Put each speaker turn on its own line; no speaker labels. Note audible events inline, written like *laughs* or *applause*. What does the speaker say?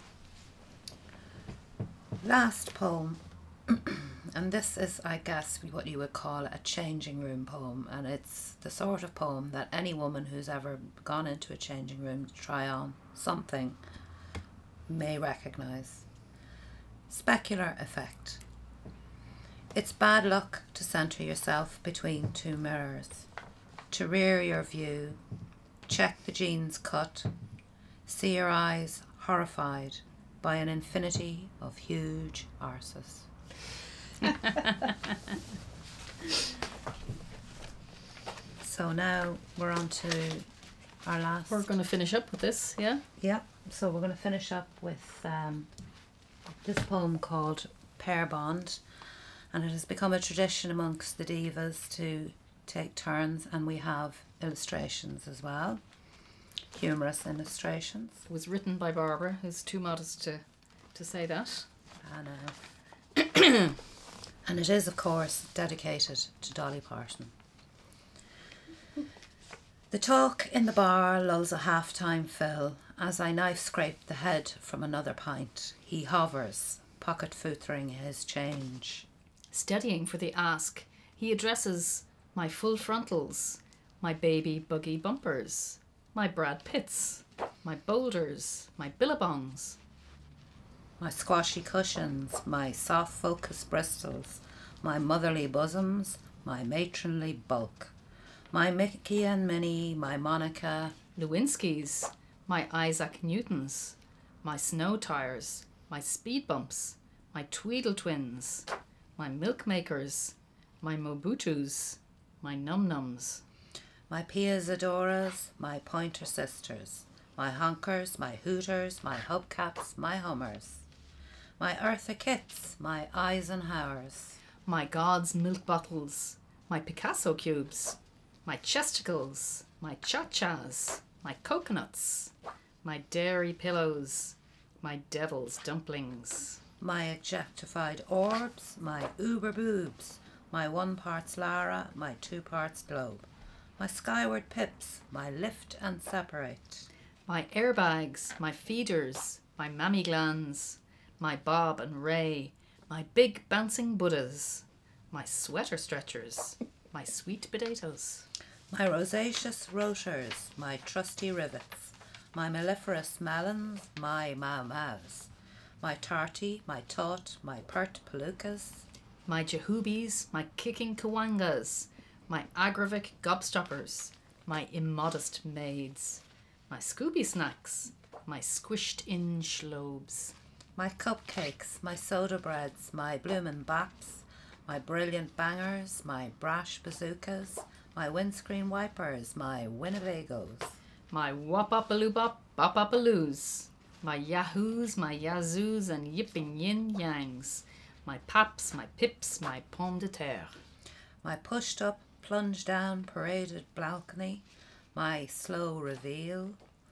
Last poem, *clears throat* and this is, I guess, what you would call a changing room poem, and it's the sort of poem that any woman who's ever gone into a changing room to try on something may recognize. Specular effect. It's bad luck to centre yourself between two mirrors, to rear your view, check the jeans cut, see your eyes horrified by an infinity of huge arses. *laughs* so now we're on to our last.
We're going to finish up with this, yeah?
Yeah, so we're going to finish up with um, this poem called Pair Bond, and it has become a tradition amongst the divas to take turns, and we have illustrations as well, humorous illustrations.
It was written by Barbara, who's too modest to, to say that.
And, uh, and it is, of course, dedicated to Dolly Parton. The talk in the bar lulls a half time fill as I knife scrape the head from another pint. He hovers, pocket footering his change.
Steadying for the ask, he addresses my full frontals, my baby buggy bumpers, my Brad Pitts, my boulders, my billabongs,
My squashy cushions, my soft focus bristles, my motherly bosoms, my matronly bulk, my Mickey and Minnie, my Monica,
Lewinsky's, my Isaac Newtons, my snow tires, my speed bumps, my Tweedle twins, my milk makers, my Mobutus, my num nums,
my Piazzadoras, my Pointer Sisters, my Honkers, my Hooters, my Hubcaps, my Hummers, my Eartha Kits, my Eisenhowers,
my God's milk bottles, my Picasso cubes, my chesticles, my cha-chas, my coconuts, my dairy pillows, my devil's dumplings.
My objectified orbs, my uber boobs, my one parts Lara, my two parts globe, my skyward pips, my lift and separate,
My airbags, my feeders, my mammy glands, my Bob and Ray, my big bouncing Buddhas, my sweater stretchers, *laughs* my sweet potatoes,
my rosaceous rotors, my trusty rivets, my mellifluous melons, my mau maus, my tarty, my taut, my pert palookas,
my Jehubis, my kicking Kawangas, my Agravic gobstoppers, my immodest maids, my Scooby snacks, my squished in schlobes,
My cupcakes, my soda breads, my bloomin' baps, my brilliant bangers, my brash bazookas, my windscreen wipers, my Winnebagos.
my wop-up-a-loo-bop, bop-up-a-loos, my yahoos, my yazoos, and yipping yin yangs, my paps, my pips, my pomme de terre.
My pushed up, plunged down, paraded balcony, my slow reveal,